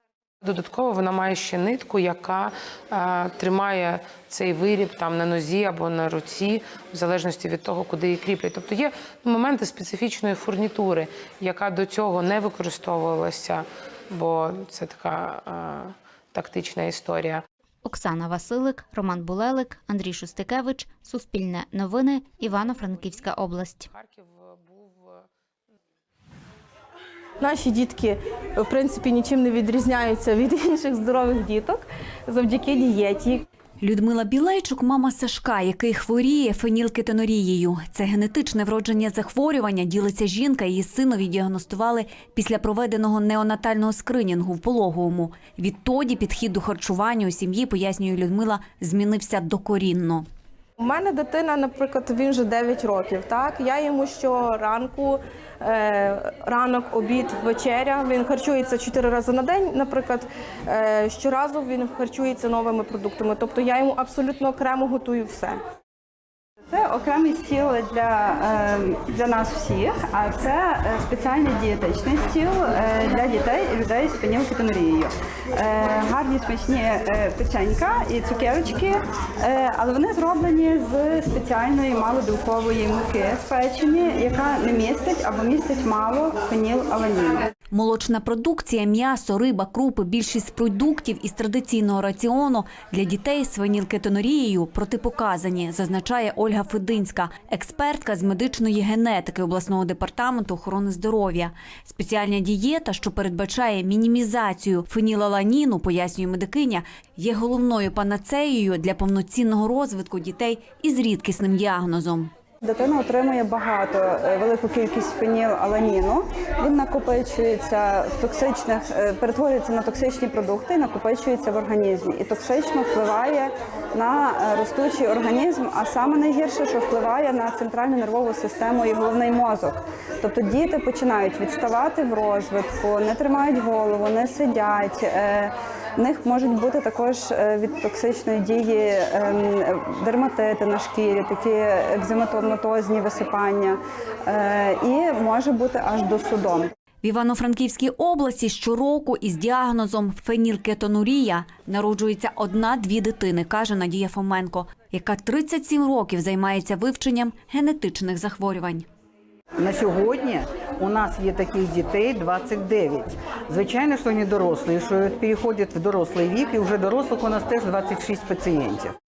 Додатково вона має ще нитку, яка е, тримає цей виріб там на нозі або на руці, в залежності від того, куди її кріплять. Тобто є моменти специфічної фурнітури, яка до цього не використовувалася, бо це така е, тактична історія. Оксана Василик, Роман Булелик, Андрій Шустикевич, Суспільне новини, Івано-Франківська область. Наші дітки, в принципі, нічим не відрізняються від інших здорових діток завдяки дієті. Людмила Білейчук – мама Сашка, який хворіє фенілкетонурією. Це генетичне вродження захворювання, ділиться жінка. Її синові діагностували після проведеного неонатального скринінгу в пологовому. Відтоді підхід до харчування у сім'ї, пояснює Людмила, змінився докорінно. У мене дитина, наприклад, він вже 9 років. Так я йому щоранку, е, ранок, обід, вечеря. Він харчується 4 рази на день. Наприклад, е, щоразу він харчується новими продуктами. Тобто я йому абсолютно окремо готую все. Це окремий стіл для, е, для нас всіх, а це е, спеціальний дієтичний стіл е, для дітей і людей з фенілкетонурією. Е, Гарні смачні печенька і цукерочки, але вони зроблені з спеціальної малобілкової муки спечені, яка не містить або містить мало фенілаланіну. Молочна продукція, м'ясо, риба, крупи, більшість продуктів із традиційного раціону для дітей з фенілкетонурією протипоказані, зазначає Ольга Фединська, експертка з медичної генетики обласного департаменту охорони здоров'я. Спеціальна дієта, що передбачає мінімізацію фенілаланіну, пояснює медикиня, є головною панацеєю для повноцінного розвитку дітей із рідкісним діагнозом. Дитина отримує багато е, велику кількість фенілаланіну. Він накопичується в токсичних, е, перетворюється на токсичні продукти накопичується в організмі. І токсично впливає на е, ростучий організм, а саме найгірше, що впливає на центральну нервову систему і головний мозок. Тобто діти починають відставати в розвитку, не тримають голову, не сидять. В них можуть бути також е, від токсичної дії ем, дерматити на шкірі, такі екзематоматозні висипання, е, і може бути аж до судом. В Івано-Франківській області щороку із діагнозом фенілкетонурія народжується одна-дві дитини, каже Надія Фоменко, яка 37 років займається вивченням генетичних захворювань. На сьогодні у нас є таких дітей 29. Звичайно, що вони дорослі, що переходять в дорослий вік, і вже дорослих у нас теж 26 пацієнтів.